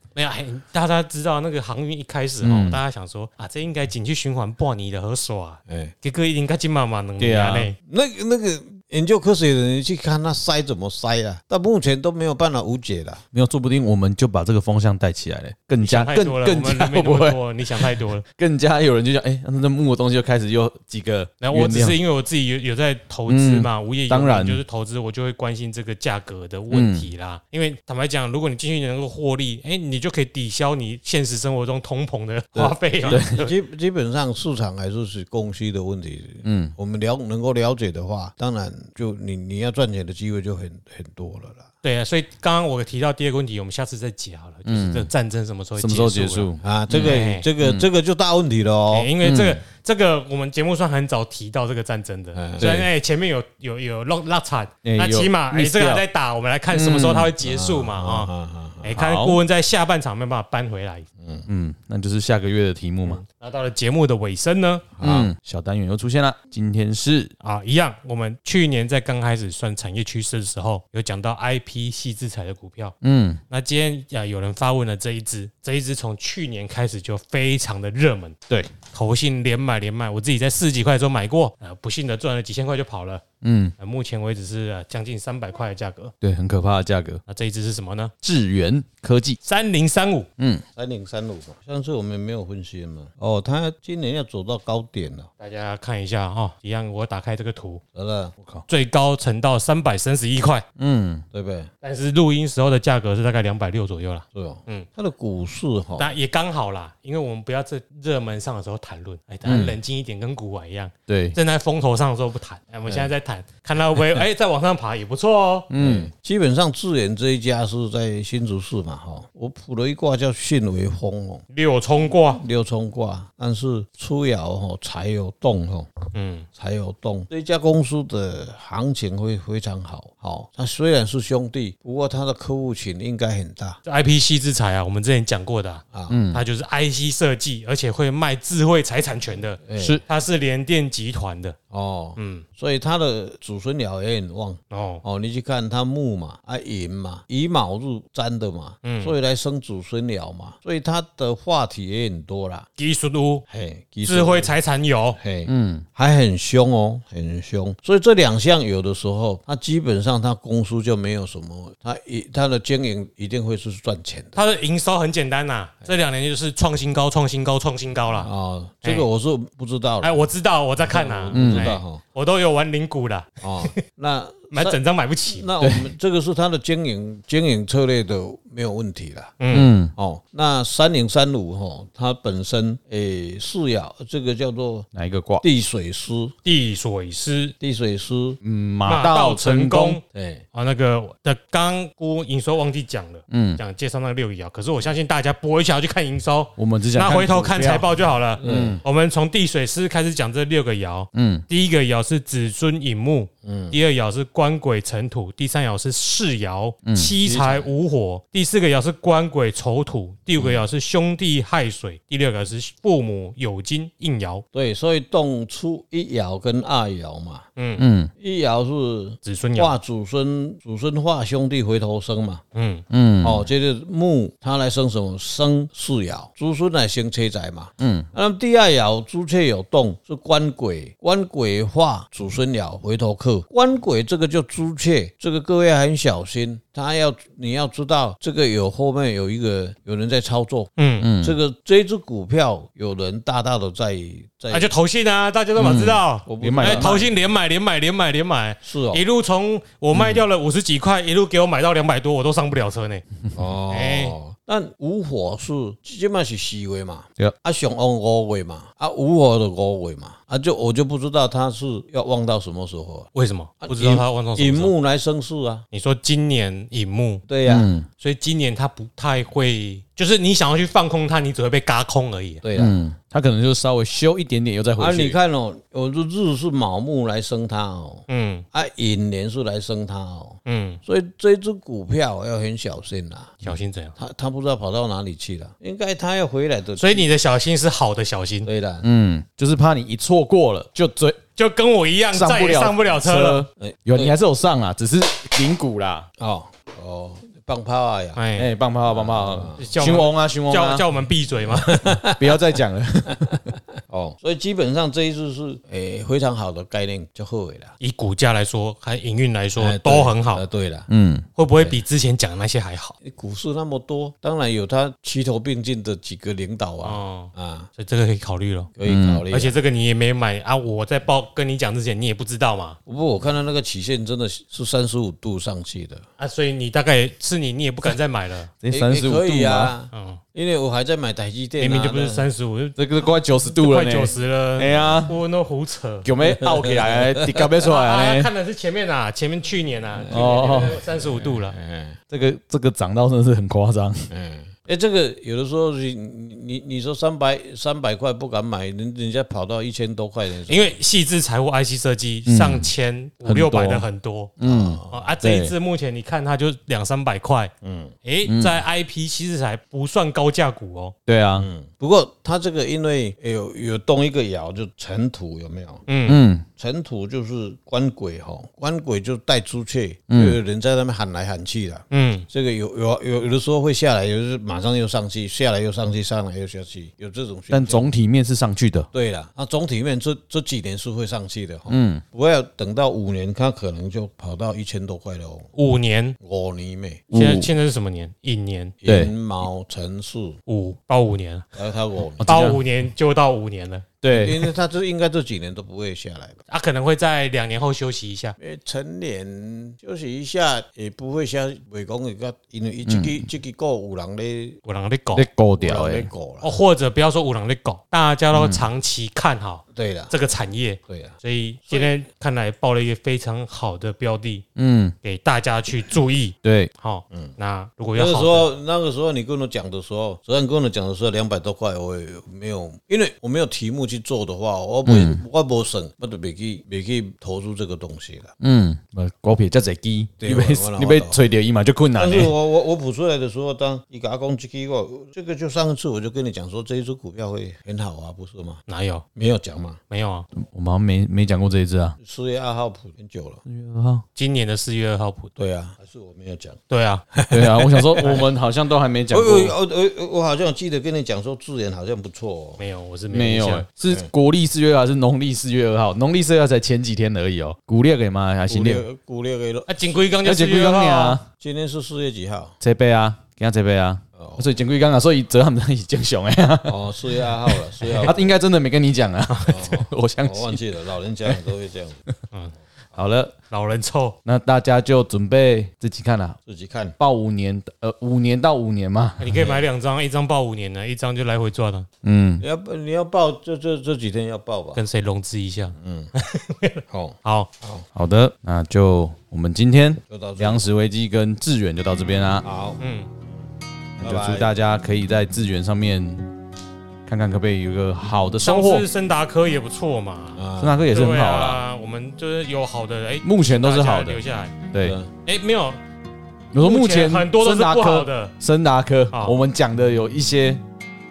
没有，哎，大家知道那个航运一开始嗯哦，大家想说啊，这应该景气循环半年的和爽啊，哎，结果应该金妈妈能对啊嘞，那个那个研究科学的人去看他塞怎么塞啊，到目前都没有办法无解的。没有，说不定我们就把这个风向带起来了，更想加太更多了，我啊更们加人没那会不么会多，你想太多了。更加有人就讲，哎，那那木的东西就开始又几个然后我原只料是因为我自己有有在投资嘛，无业游民当然就是投资，我就会关心这个价格的问题啦。嗯因为坦白讲，如果你进去能够获利，哎，你就可以抵消你现实生活中通膨的花费啊。 基基本上市场还是是供需的问题。嗯，我们了能够了解的话，当然就你你要赚钱的机会就很很多了啦。对啊，所以刚刚我提到第二个问题，我们下次再解好了，就是这战争什么时候嗯什么时候结束啊？束？啊，这个、嗯这个、这个就大问题了哦哎。因为这嗯个、这个我们节目算很早提到这个战争的，嗯虽然哎前面有有有落落惨，哎那有起码哎 miss 这个还掉在打，我们来看什么时候它会结束嘛啊啊。啊哎，看好顾问在下半场没有办法扳回来，嗯，那就是下个月的题目嘛。那到了节目的尾声呢，嗯，小单元又出现了，今天是啊，一样，我们去年在刚开始算产业趋势的时候，有讲到 IP 系制裁的股票。嗯，那今天啊，有人发问了这一只，这一只从去年开始就非常的热门，对，投信连买连卖，我自己在四十几块的时候买过，啊，不幸的赚了几千块就跑了。嗯，啊、目前为止是、啊、将近三百块的价格。对，很可怕的价格，那这一只是什么呢？智源科技，三零三五，三零三五嘛，上次我们没有分析嘛。哦，它今年要走到高点了，大家看一下哈、啊一样，我打开这个图，得了，我靠，最高曾到三百三十一块，嗯，对不对？但是录音时候的价格是大概两百六左右啦。对哦，嗯嗯，它的股市哈、那也刚好啦，因为我们不要在热门上的时候谈论，哎，大家冷静一点，跟古玩一样，对，正在风头上的时候不谈，哎，我们现在在谈，看它会不 会哎再往上爬也不错哦。嗯，基本上智远这一家是在新竹市嘛，哈、我卜了一卦叫巽为风哦，六冲卦，六冲卦，但是初爻哦，财有动哦，嗯，才有动。这家公司的行情会非常好，好，它虽然是兄弟，不过它的客户群应该很大这 IPC 制裁啊，我们之前讲过的、啊，啊。它就是 IC 设计，而且会卖智慧财产权的，哎是它是联电集团的，哦，嗯，所以它的祖孙鸟也很旺哦，哦。你去看它木嘛，啊寅嘛，乙卯入占的嘛，嗯所以来生祖孙鸟嘛，所以它的话题也很多啦。技术屋，嘿，其实智慧财产有，嘿，嗯，还很凶哦，很凶。所以这两项有的时候，它基本上它公司就没有什么，它一它的经营一定会是赚钱的。它的营收很简单呐、啊这两年就是创新高，创新高，创新高啦。哦，哎这个我是不知道了哎，我知道，我在看呐、不知哎道哈我都有玩零股啦。哦。那买整张买不起。那我们这个是它的经营经营策略的没有问题啦。嗯，哦，那三零三五哈，它本身诶是要这个叫做哪一个卦？地水师，地水师地水师，嗯，马到成功。哎，啊，那个的刚估营收忘记讲了，嗯，讲介绍那个六一爻，可是我相信大家不会想要去看营收，我们只想那回头看股票财。报就好了。嗯，我们从地水师开始讲这六个爻。嗯嗯，第一个爻是子孙引木，嗯，第二爻是官鬼辰土，第三爻是世爻，嗯七财无火，第四个爻是官鬼丑土，第五嗯个爻是兄弟亥水，第六个爻是父母酉金应爻。对，所以动出一爻跟二爻嘛，嗯一爻是子孙爻，化祖孙，祖孙化兄弟回头生嘛，嗯，嗯哦，这个木它来生什么？生四爻，子孙来生车仔嘛。嗯，那么第二爻朱雀有动是官鬼，官鬼化祖孙爻回头客。官鬼这个就朱雀，这个各位要很小心，它要你要知道这个有后面有一个有人在操作，嗯，这个这只股票有人大大的在在，那就投信啊，大家都嘛知道，嗯我不连买哎，了投信连买连买连买连买，是哦一路从我卖掉了五十几块，一路给我买到两百多，我都上不了车呢。哎哦，但无火是即嘛是四月嘛，对啊上往五月嘛，啊无火的五月嘛，啊就我就不知道他是要旺到什么时候啊。为什么？不知道他往上什么引时候木来生事啊，你说今年引木，对呀、嗯所以今年它不太会，就是你想要去放空它，你只会被嘎空而已。对呀、嗯，他可能就稍微修一点点，又再啊回你去。看哦，我的日是卯木来生它哦，嗯啊寅年是来生它哦，嗯，所以这只股票要很小心啦、小心怎样？他他不知道跑到哪里去了，应该他要回来的。所以你的小心是好的小心，对啦，嗯，就是怕你一错过了就追就跟我一样，上再不也了上不了车了。哎有你还是有上啊，只是顶股啦。哦哦，放炮啊呀，哎，哎，棒炮棒炮，叫熊翁啊熊翁叫啊，叫我们闭嘴嘛。不要再 讲了。哦，所以基本上这一次是诶、非常好的概念，就后悔了。以股价来说，和营运来说哎都很好呃，，对了，嗯，会不会比之前讲的那些还好？股市那么多，当然有它齐头并进的几个领导啊，哦，啊，所以这个可以考虑了。可以考虑啊。而且这个你也没买啊，我在报跟你讲之前，你也不知道嘛。不过我看到那个曲线真的是三十五度上去的，啊，所以你大概是你，你也不敢再买了。这也三十五也可度以吗？啊，嗯，因为我还在买台积电啊，明明就不是那三十五，就这个都快九十度了快呢，九十了。哎呀，我那胡扯。有没有拗起来？ 底咖啡出啊来，呢？看的是前面啊，前面去年啊，哎哦三十五度了，哎这个这个涨到真的是很夸张。哎哎，这个有的时候你你你你说三百三百块不敢买，人人家跑到一千多块的时候，因为细致财务 IC 设计上千五六百的很多，嗯，哦啊，这一支目前你看它就两三百块，嗯，诶，在 IP 细致材不算高价股哦，对啊，不过它这个因为有有动一个爻就尘土有没有？嗯尘土就是官鬼哈，官鬼就带朱雀，就嗯有人在那边喊来喊去的。嗯，这个有有有有的时候会下来，有的是马上又上去，下来又上去，上来又下去，有这种现象。但总体面是上去的。对了，那总体面这这几年是会上去的哈。嗯，不要等到五年，它可能就跑到一千多块了哦。五年，五年妹，五现在现在是什么年？一年对寅卯辰巳，五到五年，然后它五年，到五年就到五年了，哦对，因为它这应该这几年都不会下来吧。啊，可能会在两年后休息一下，因为成年休息一下也不会像袂讲个较，因为伊这个、这个股有人咧五郎的狗被勾有掉人哎，咧搞啦哦，，或者不要说五郎的狗，大家都长期看好对啦，这个产业，对啦，所以今天看来报了一个非常好的标的嗯，给大家去注意。对，好、嗯，那如果那要个时好的，候那个时候你跟我讲的时候，昨天跟我讲的时候两百多块，我也没有，因为我没有题目去做的话，我不、我不省，我都袂去袂去投入这个东西了。嗯，呃股票这么低，对你被我我你被我吹掉一嘛就困难欸但是了。我我我补出来的时候，当你给他攻击给我，这个就上次我就跟你讲说，这一只股票会很好啊，不是吗？哪有？没有讲嘛，没有啊，我们好像没没讲过这一只 啊。四月二号普很久了，嗯今年的四月二号普，对啊，还是我没有讲。对啊，对啊，我想说我们好像都还没讲我 我过，我我我好像记得跟你讲说，智联好像不错、哦。没有，我是没没有印象哎，是国历四月二还是农历四月二号？农历四月二才前几天而已哦，古历给吗？还行鼓列，励鼓励给了，啊，金龟刚就而且四贵月二刚号啊，啊，今天是四月几号？这杯啊，给他这杯啊，所以前贵刚啊，所以折他们已经熊哎， 哦，四月二号了，四月二他号，啊 应该真的没跟你讲啊，我相哦我信忘。记了，老人家都会这样。嗯，好了，老人臭，那大家就准备自己看啦、自己看。报五年，呃，五年到五年嘛，啊你可以买两张，一张报五年的，一张就来回赚了，嗯，你要你要报，这这这几天要报吧。跟谁融资一下。好，好，好的，那就我们今天就到这里。粮食危机跟致远就到这边啦，好，嗯，那拜就拜祝大家可以在致远上面看看可不可以有一个好的收上获次，森达科也不错嘛，森啊，纳克也是很好啦，对啊。我们就是有好的，哎，目前都是好大家留的，下来。对，嗯哎，没有，我说目前很多都森是达不好科，的，森达科，好我们讲的有一些，